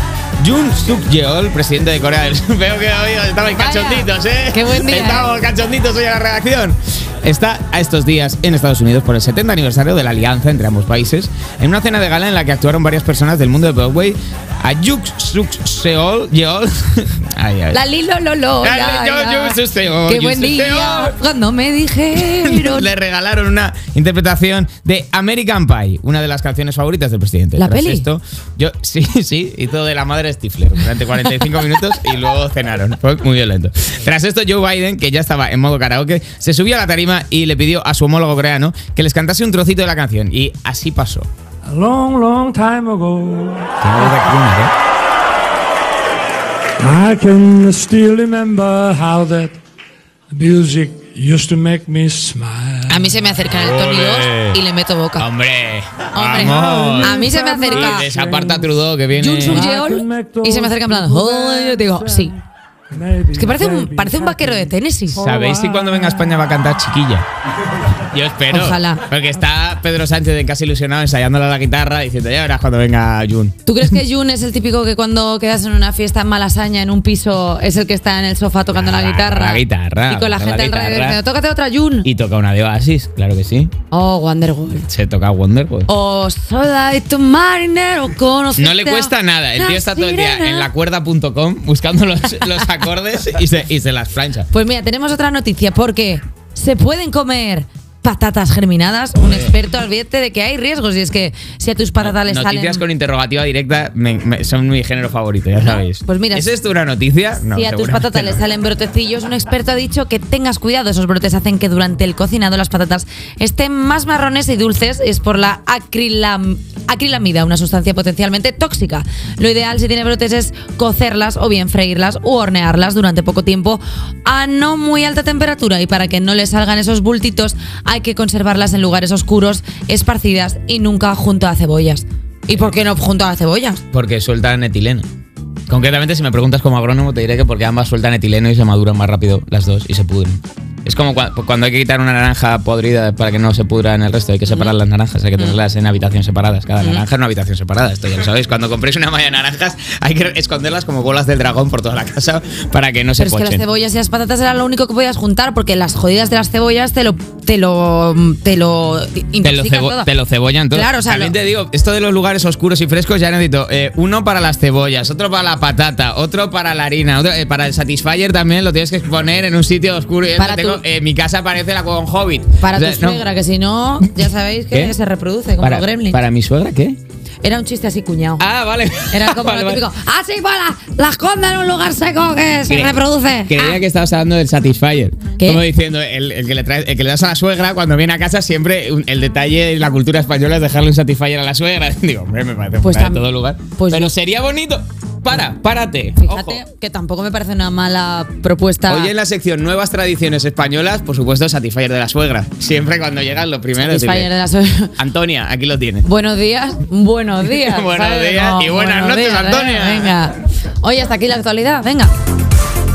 Jun Suk Yeol, presidente de Corea del Sur. Veo que hoy estamos Vaya, cachonditos, ¿eh? qué buen día, Estamos cachonditos hoy en la redacción. Está a estos días en Estados Unidos por el 70 aniversario de la alianza entre ambos países, en una cena de gala en la que actuaron varias personas del mundo de Broadway. A Jung Suk Seol, Yeol. Ay, ay. La Lilo Lolo. La la, Lilo, la. yo, yo, yo, Oh. Qué yo, buen yo, yo. día. Cuando me dijeron. Le regalaron una interpretación de American Pie, una de las canciones favoritas del presidente. ¿La Tras peli? Esto, yo, sí, sí, hizo de la madre Stifler durante 45 minutos y luego cenaron. Fue muy violento. Tras esto, Joe Biden, que ya estaba en modo karaoke, se subió a la tarima y le pidió a su homólogo coreano que les cantase un trocito de la canción. Y así pasó. A long, long time ago, ¿eh? I can still remember how that music used to make me smile. A mí se me acerca el Tony Ole. 2 y le meto boca. Hombre, Hombre, vamos. a mí se me acerca. Y desaparta a Trudeau que Jun viene. Suk Ah, Yeol y se me acerca en plan. Oh, yo digo, sí. Es que parece un, parece un vaquero de Tennessee. ¿Sabéis si cuando venga a España va a cantar chiquilla? Yo espero. Ojalá. Porque está Pedro Sánchez de casi ilusionado ensayándola la guitarra diciendo, ya verás cuando venga Jun. ¿Tú crees que Jun es el típico que cuando quedas en una fiesta en Malasaña, en un piso, es el que está en el sofá tocando la Claro, guitarra? Ah, la guitarra, Y con con la la gente guitarra. alrededor diciendo, tócate otra Jun. Y toca una de Oasis, claro que sí. Oh, Wonderwall. Se toca Wonderboy. Oh, soda de tu marinero, conociste No le cuesta a nada. El una tío está todo el día sirena. en lacuerda.com buscando los, los acordes y se, y se las plancha. Pues mira, tenemos otra noticia porque se pueden comer patatas germinadas. Un experto advierte de que hay riesgos y es que si a tus patatas les salen... Noticias con interrogativa directa me- me- son mi género favorito, ya sabéis. Pues mira, ¿Es esto una noticia? No, si a tus seguramente patatas no. les salen brotecillos, un experto ha dicho que tengas cuidado. Esos brotes hacen que durante el cocinado las patatas estén más marrones y dulces. Es por la acrilam- acrilamida, una sustancia potencialmente tóxica. Lo ideal si tiene brotes es cocerlas o bien freírlas u hornearlas durante poco tiempo a no muy alta temperatura. Y para que no les salgan esos bultitos, hay que conservarlas en lugares oscuros, esparcidas y nunca junto a cebollas. ¿Y por qué no junto a cebollas? Porque sueltan etileno. Concretamente, si me preguntas como agrónomo, te diré que porque ambas sueltan etileno y se maduran más rápido las dos y se pudren. Es como cua- cuando hay que quitar una naranja podrida para que no se pudra en el resto, hay que separar las naranjas, hay que tenerlas en habitaciones separadas. Cada naranja en una habitación separada, esto ya lo sabéis. Cuando compréis una malla de naranjas, hay que esconderlas como bolas del dragón por toda la casa para que no se Pero es que pochen. las cebollas y las patatas era lo único que podías juntar porque las jodidas de las cebollas te lo te lo te lo Te lo, intoxican cebo- todo. te lo cebollan todo. Claro, o sea, También lo- te digo, esto de los lugares oscuros y frescos ya necesito eh, uno para las cebollas, otro para la patata, otro para la harina, otro eh, para el satisfyer también lo tienes que poner en un sitio oscuro. Y Para para tengo, tu- eh, mi casa parece la con Hobbit. para O sea, tu no. suegra, que si no, ya sabéis que ¿Qué? se reproduce como para, los gremlins. ¿Para mi suegra qué? Era un chiste así cuñado. Ah, vale. Era como Vale, lo vale. típico. Ah, sí, pues las la esconde en un lugar seco que se Cre- reproduce. Creía Ah. que estabas hablando del Satisfyer. ¿Qué? Como diciendo, el, el que le traes- el que le das a la suegra cuando viene a casa, siempre un- el detalle y la cultura española es dejarle un Satisfyer a la suegra. Digo, hombre, me parece Pues fuera de tam- todo lugar. pues Pero yo- sería bonito. para, párate. Fíjate Ojo. que tampoco me parece una mala propuesta. Hoy en la sección Nuevas Tradiciones Españolas, por supuesto, Satisfyer de la Suegra. Siempre cuando llegan los primeros. Satisfyer de la suegra. Antonia, aquí lo tienes. Buenos días, buenos días. Buenos ¿sabes? días y buenas noches, buenos Antonia. venga. Oye, hasta aquí la actualidad, venga.